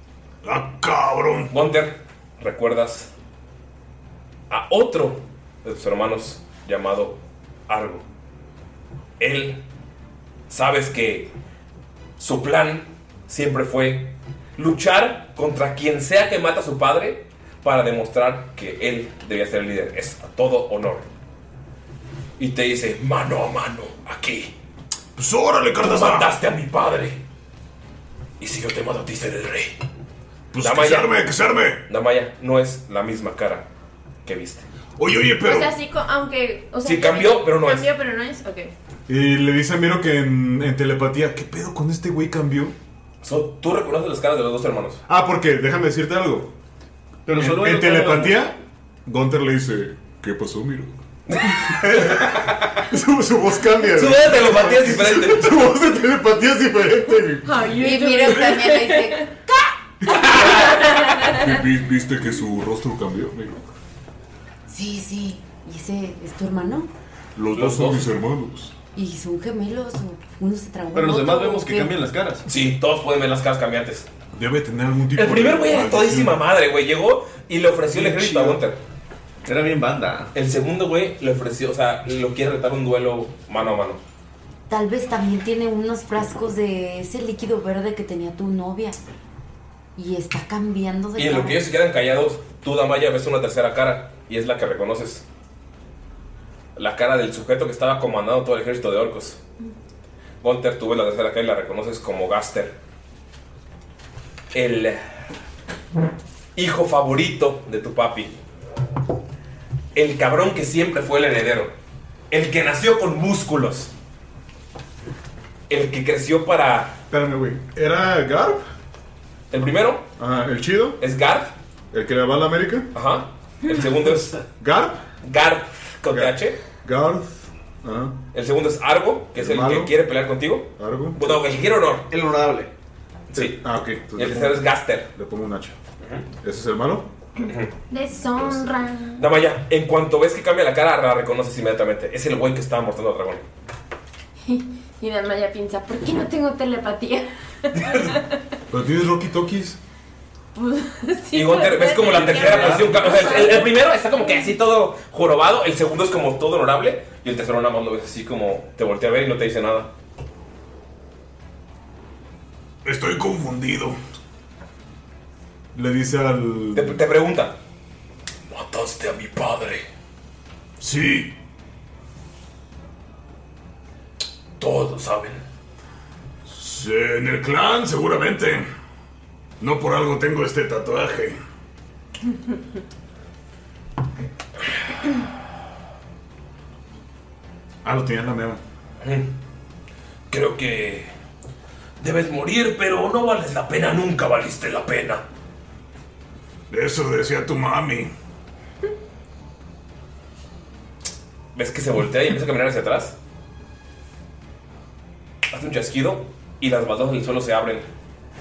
¡Ah, cabrón! Gunter, recuerdas a otro de tus hermanos llamado Argo. Él, sabes que su plan siempre fue luchar contra quien sea que mata a su padre para demostrar que él debía ser el líder. Es a todo honor. Y te dice, mano a mano, aquí. Pues órale, Tú Cardazar. mataste a mi padre. Y si yo te mato a ti, seré el rey. Pues que se arme, que se arme. Damaya no es la misma cara que viste. Oye, oye, o sea, sí, co- aunque. O sea, Sí, que- cambió, pero no es. Cambió, pero no es. Ok. Y le dice a Miro que en, en telepatía, ¿qué pedo con este güey cambió? So, Tú reconoces las caras de los dos hermanos. Ah, porque déjame decirte algo. Pero en, solo hay en un telepatía, Gunter le dice, ¿qué pasó, Miro? su, su voz cambia. Su güey. voz de telepatía es diferente. su voz de telepatía es diferente, güey. Y Miro también le dice, Vi- vi- ¿Viste que su rostro cambió, Miro? sí, sí, ¿y ese es tu hermano? Los, dos son mis hermanos. ¿Y son gemelos o uno se trabó? Pero los en demás otro, vemos o que qué? cambian las caras. Sí, todos pueden ver las caras cambiantes. Debe tener algún tipo El primer de- güey era todísima madre, güey. Llegó y le ofreció el ejército a Gunter. Era bien banda. El segundo güey le ofreció, o sea, lo quiere retar un duelo mano a mano. Tal vez también tiene unos frascos de ese líquido verde que tenía tu novia. Y está cambiando de Y en lo cara. que ellos se quedan callados, tú, Damaya, ves una tercera cara y es la que reconoces. La cara del sujeto que estaba comandando todo el ejército de orcos. Gunter, tú ves la tercera cara y la reconoces como Gaster. El hijo favorito de tu papi. El cabrón que siempre fue el heredero. El que nació con músculos. El que creció para... Espérame, güey. ¿Era Garp? El primero Ajá, el chido. es Garp. El que le va a la América. Ajá. El segundo es Garp. Garp con TH. Garth. Ajá. El segundo es Argo, que es El el, malo. que quiere pelear contigo. Argo. Bueno, el que quiere honor. El honorable. Sí. Ah, ok. Y el Entonces le tercero pongo- es Gaster. le pongo un hacha. ¿Ese es el malo? Deshonra. Damaya, en cuanto ves que cambia la cara, la reconoces inmediatamente. Es el güey que estaba mortando al dragón. Y Damaya piensa, ¿por qué no tengo telepatía? Pero tienes Rocky Tokis. Pues, sí, y Gunter, pues, ves como la tenía tercera razón. posición. cambia. O sea, el, el primero está como que así todo jorobado. El segundo es como todo honorable. Y el tercero nada más lo ves así como te voltea a ver y no te dice nada. Estoy confundido. Le dice al. Te, te pregunta: ¿Mataste a mi padre? Sí, Todos lo saben. sí, en el clan seguramente. No por algo tengo este tatuaje. Ah, lo tenía en la mera. Creo que debes morir, pero no vales la pena, nunca valiste la pena. Eso decía tu mami. ¿Ves que se voltea y empieza a caminar hacia atrás? Hace un chasquido y las baldosas del suelo se abren.